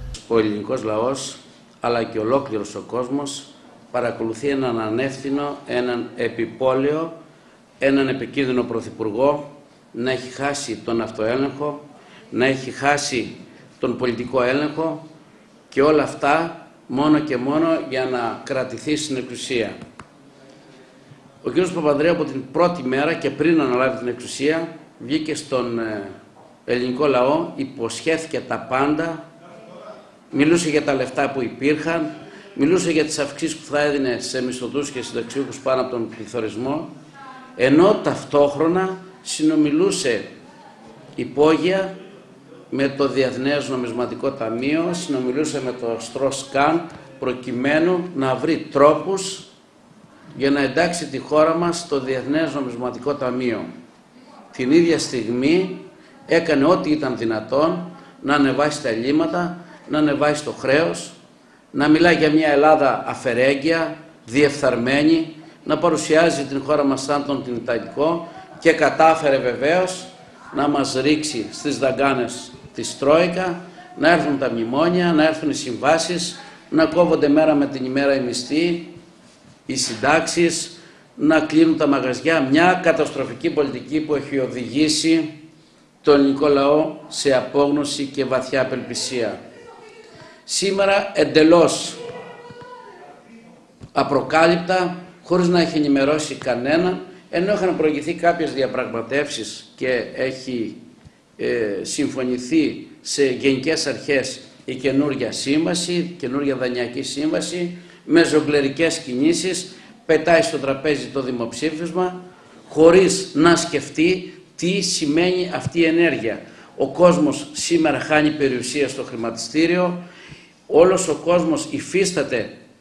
Ο ελληνικός λαός αλλά και ολόκληρος ο κόσμος παρακολουθεί έναν ανεύθυνο, έναν επιπόλαιο, έναν επικίνδυνο πρωθυπουργό να έχει χάσει τον αυτοέλεγχο, να έχει χάσει τον πολιτικό έλεγχο και όλα αυτά μόνο και μόνο για να κρατηθεί στην εξουσία. Ο κ. Παπανδρέου από την πρώτη μέρα και πριν αναλάβει την εξουσία βγήκε στον ε, ελληνικό λαό, υποσχέθηκε τα πάντα, μιλούσε για τα λεφτά που υπήρχαν, μιλούσε για τις αυξήσεις που θα έδινε σε μισθωτούς και συνταξιούχους πάνω από τον πληθωρισμό, ενώ ταυτόχρονα συνομιλούσε υπόγεια με το Διεθνές Νομισματικό Ταμείο, συνομιλούσε με το Στροσκάν προκειμένου να βρει τρόπους για να εντάξει τη χώρα μας στο Διεθνές Νομισματικό Ταμείο. Την ίδια στιγμή έκανε ό,τι ήταν δυνατόν να ανεβάσει τα ελλείμματα, να ανεβάσει το χρέος, να μιλάει για μια Ελλάδα αφαιρέγγια, διεφθαρμένη, να παρουσιάζει την χώρα μας σαν τον την Ιταλικό και κατάφερε βεβαίως να μας ρίξει στις δαγκάνες της Τρόικα, να έρθουν τα μνημόνια, να έρθουν οι συμβάσεις, να κόβονται μέρα με την ημέρα οι μισθοί, οι συντάξεις, να κλείνουν τα μαγαζιά. Μια καταστροφική πολιτική που έχει οδηγήσει τον ελληνικό λαό σε απόγνωση και βαθιά απελπισία. Σήμερα εντελώς απροκάλυπτα, χωρίς να έχει ενημερώσει κανέναν, ενώ είχαν προηγηθεί κάποιες διαπραγματεύσεις και έχει ε, συμφωνηθεί σε γενικές αρχές η καινούργια σύμβαση, καινούργια δανειακή σύμβαση, με ζογκλερικές κινήσεις, πετάει στο τραπέζι το δημοψήφισμα, χωρίς να σκεφτεί τι σημαίνει αυτή η ενέργεια. Ο κόσμος σήμερα χάνει περιουσία στο χρηματιστήριο, όλος ο κόσμος υφίσταται